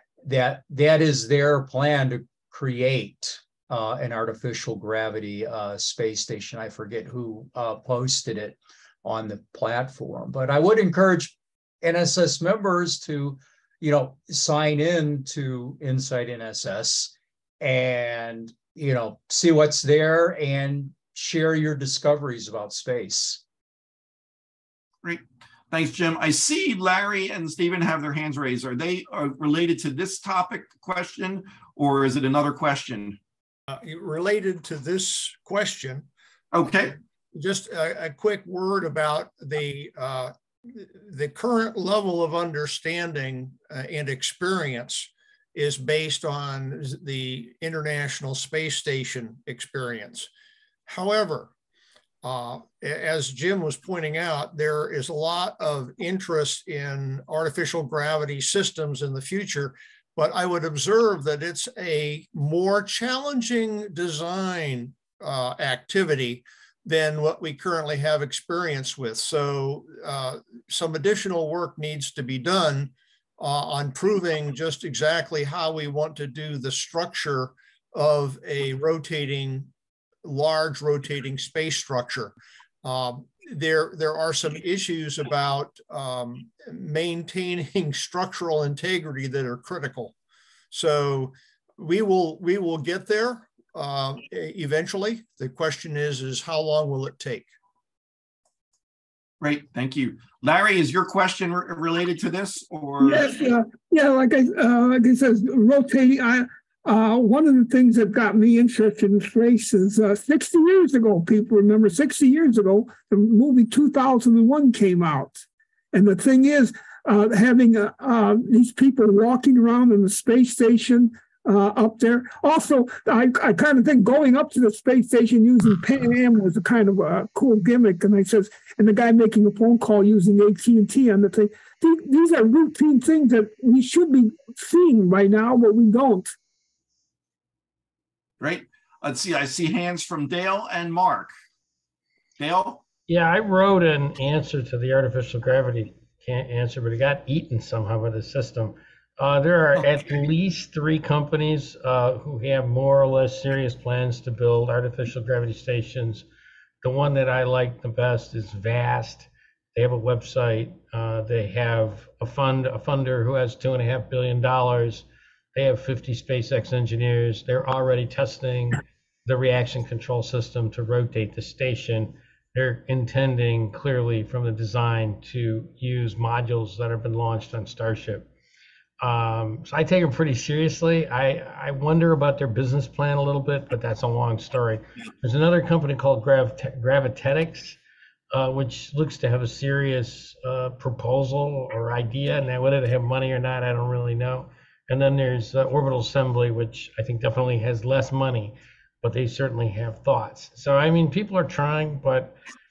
that that is their plan to create uh, an artificial gravity uh, space station. I forget who uh, posted it on the platform, but I would encourage NSS members to, you know, sign in to Inside NSS and you know see what's there and share your discoveries about space. Great. Thanks, Jim. I see Larry and Stephen have their hands raised. Are they uh, related to this topic question or is it another question? Uh, related to this question. Okay. Just a, a quick word about the uh, the current level of understanding uh, and experience is based on the International Space Station experience. However, uh, as Jim was pointing out, there is a lot of interest in artificial gravity systems in the future but I would observe that it's a more challenging design uh, activity than what we currently have experience with. So uh, some additional work needs to be done uh, on proving just exactly how we want to do the structure of a rotating, large rotating space structure. Um, there, there are some issues about um, maintaining structural integrity that are critical. So we will we will get there uh, eventually. The question is is how long will it take? Great, thank you. Larry, is your question re related to this or? Yes, uh, yeah, like I, uh, like I said, rotating, I, uh, one of the things that got me interested in space is uh, 60 years ago, people remember 60 years ago, the movie 2001 came out. And the thing is, uh, having uh, uh, these people walking around in the space station uh, up there. Also, I, I kind of think going up to the space station using Pan Am was a kind of a cool gimmick. And I says, and the guy making a phone call using AT&T on the thing. These are routine things that we should be seeing right now, but we don't. Great. Let's see. I see hands from Dale and Mark. Dale? Yeah, I wrote an answer to the artificial gravity can't answer, but it got eaten somehow by the system. Uh, there are at least three companies uh, who have more or less serious plans to build artificial gravity stations. The one that I like the best is Vast. They have a website. Uh, they have a fund, a funder who has two and a half billion dollars. They have 50 SpaceX engineers. They're already testing the reaction control system to rotate the station. They're intending clearly from the design to use modules that have been launched on Starship. Um, so I take them pretty seriously. I, I wonder about their business plan a little bit, but that's a long story. There's another company called Grav- Gravitics, uh, which looks to have a serious uh, proposal or idea. And now, whether they have money or not, I don't really know. And then there's uh, Orbital Assembly, which I think definitely has less money, but they certainly have thoughts. So I mean, people are trying, but